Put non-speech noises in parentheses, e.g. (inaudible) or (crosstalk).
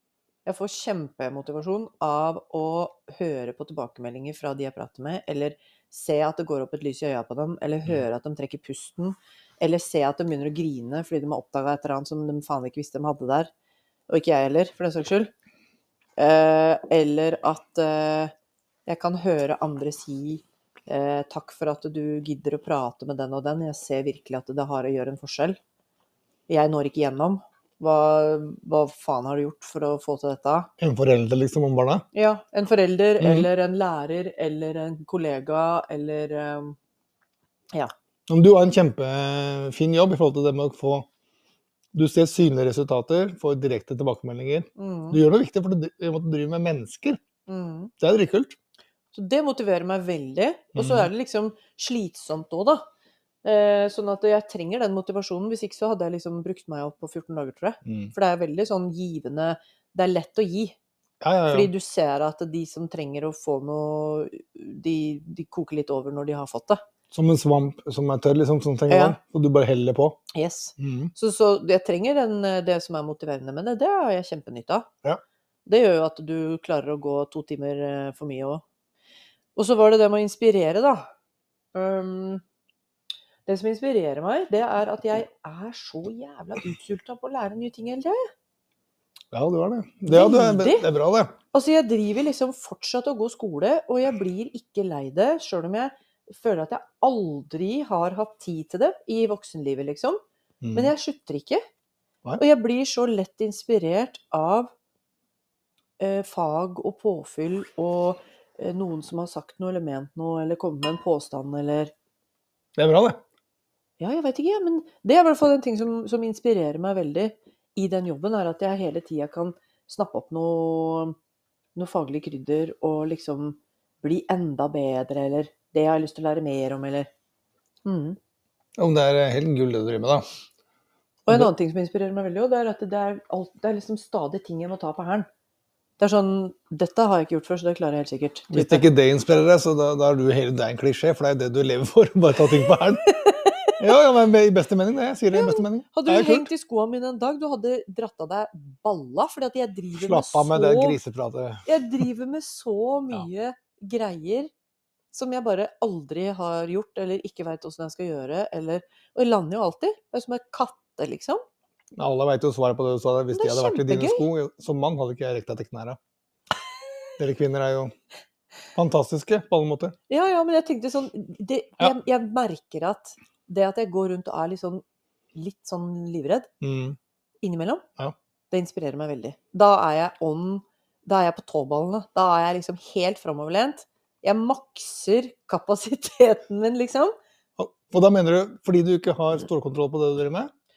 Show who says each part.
Speaker 1: Jeg får kjempemotivasjon av å høre på tilbakemeldinger fra de jeg prater med, eller se at det går opp et lys i øya på dem, eller høre at de trekker pusten, eller se at de begynner å grine fordi de har oppdaga et eller annet som de faen ikke visste de hadde der. Og ikke jeg heller, for den saks skyld. Eh, eller at eh, jeg kan høre andre si Eh, takk for at du gidder å prate med den og den. Jeg ser virkelig at det har å gjøre en forskjell. Jeg når ikke gjennom. Hva, hva faen har du gjort for å få til dette? Mm.
Speaker 2: En forelder, liksom, om barna?
Speaker 1: Ja, en forelder
Speaker 2: Mhm.
Speaker 1: eller en lærer eller en kollega eller eh,
Speaker 2: Om du har en kjempefin jobb i forhold til det med å få Du ser synlige resultater, får direkte tilbakemeldinger.
Speaker 1: mm,
Speaker 2: Du gjør noe viktig, for du dri- du driver med mennesker.
Speaker 1: mm.
Speaker 2: Det er dritkult.
Speaker 1: Så det motiverer meg veldig. Og så
Speaker 2: Mhm.
Speaker 1: er det liksom slitsomt òg, da. Eh, sånn at jeg trenger den motivasjonen. Hvis ikke så hadde jeg liksom brukt meg opp på 14 dager, tror jeg.
Speaker 2: Mm.
Speaker 1: For det er veldig sånn givende Det er lett å gi.
Speaker 2: Ja, ja,
Speaker 1: Fordi
Speaker 2: ja.
Speaker 1: du ser at de som trenger å få noe, de, de koker litt over når de har fått det.
Speaker 2: Som en svamp som er tørr, liksom, som trenger
Speaker 1: Ja.
Speaker 2: vann. Og du bare heller på.
Speaker 1: Yes.
Speaker 2: Mm.
Speaker 1: Så, så jeg trenger den, eh, det som er motiverende med det, det har jeg kjempenytte av.
Speaker 2: Ja.
Speaker 1: Det gjør jo at du klarer å gå to timer eh, for mye òg. Og så var det det med å inspirere, da. Ehm, det som inspirerer meg, det er at jeg er så jævla utsulta på å lære nye ting hele tida.
Speaker 2: Ja, du er det. Det, ja, du er,
Speaker 1: Veldig.
Speaker 2: det er bra, det.
Speaker 1: Altså, jeg driver liksom fortsatt å gå skole, og jeg blir ikke lei det, sjøl om jeg føler at jeg aldri har hatt tid til det i voksenlivet, liksom.
Speaker 2: Mm.
Speaker 1: Men jeg slutter ikke.
Speaker 2: Nei.
Speaker 1: Og jeg blir så lett inspirert av eh, fag og påfyll og eh, noen som har sagt noe eller ment noe, eller kommet med en påstand eller
Speaker 2: Det er bra, det.
Speaker 1: Ja, jeg veit ikke, jeg, men det er i hvert fall en ting som, som inspirerer meg veldig i den jobben, er at jeg hele tida kan snappe opp noe, noe faglig krydder og liksom bli enda bedre, eller det jeg har lyst til å lære mer om, eller mm.
Speaker 2: Ja, men det er helt gull det du driver med, da.
Speaker 1: Og en
Speaker 2: Det-
Speaker 1: annen ting som inspirerer meg veldig, også, det er at det er, alt, det er liksom stadig ting jeg må ta på hælen. Det er sånn Dette har jeg ikke gjort før, så det klarer jeg helt sikkert.
Speaker 2: Hvis
Speaker 1: type.
Speaker 2: ikke det inspirerer deg, så da, da er du hele det er en klisjé, for det er det du lever for. (laughs) Bare ta ting på hælen. Ja, ja, men i beste mening, det. Jeg sier det i beste mening.
Speaker 1: Hadde
Speaker 2: Det er
Speaker 1: du
Speaker 2: jo kult.
Speaker 1: hengt i skoene mine en dag, du hadde dratt av deg balla. Fordi at jeg driver
Speaker 2: Slapp av med
Speaker 1: så
Speaker 2: det grisepratet.
Speaker 1: Jeg driver
Speaker 2: (laughs)
Speaker 1: med så mye greier som jeg bare aldri har gjort, eller ikke veit åssen jeg skal gjøre, eller Og jeg lander jo alltid. Det er som en katte, liksom.
Speaker 2: Alle veit jo svaret på det du sa der. Hvis de
Speaker 1: Men det er
Speaker 2: hadde vært i dine
Speaker 1: kjempegøy.
Speaker 2: sko som mann, hadde ikke jeg rekt deg til knærne. Dere kvinner er jo fantastiske på alle måter.
Speaker 1: Ja, ja, men jeg tenkte sånn det,
Speaker 2: Ja.
Speaker 1: jeg, jeg merker at det at jeg går rundt og er litt sånn, litt sånn livredd
Speaker 2: Mm.
Speaker 1: innimellom,
Speaker 2: Ja.
Speaker 1: det inspirerer meg veldig. Da er jeg on, da er jeg på tåballene. Da er jeg liksom helt framoverlent. Jeg makser kapasiteten min, liksom.
Speaker 2: Og, og da mener du fordi du ikke har stålkontroll på det du driver med?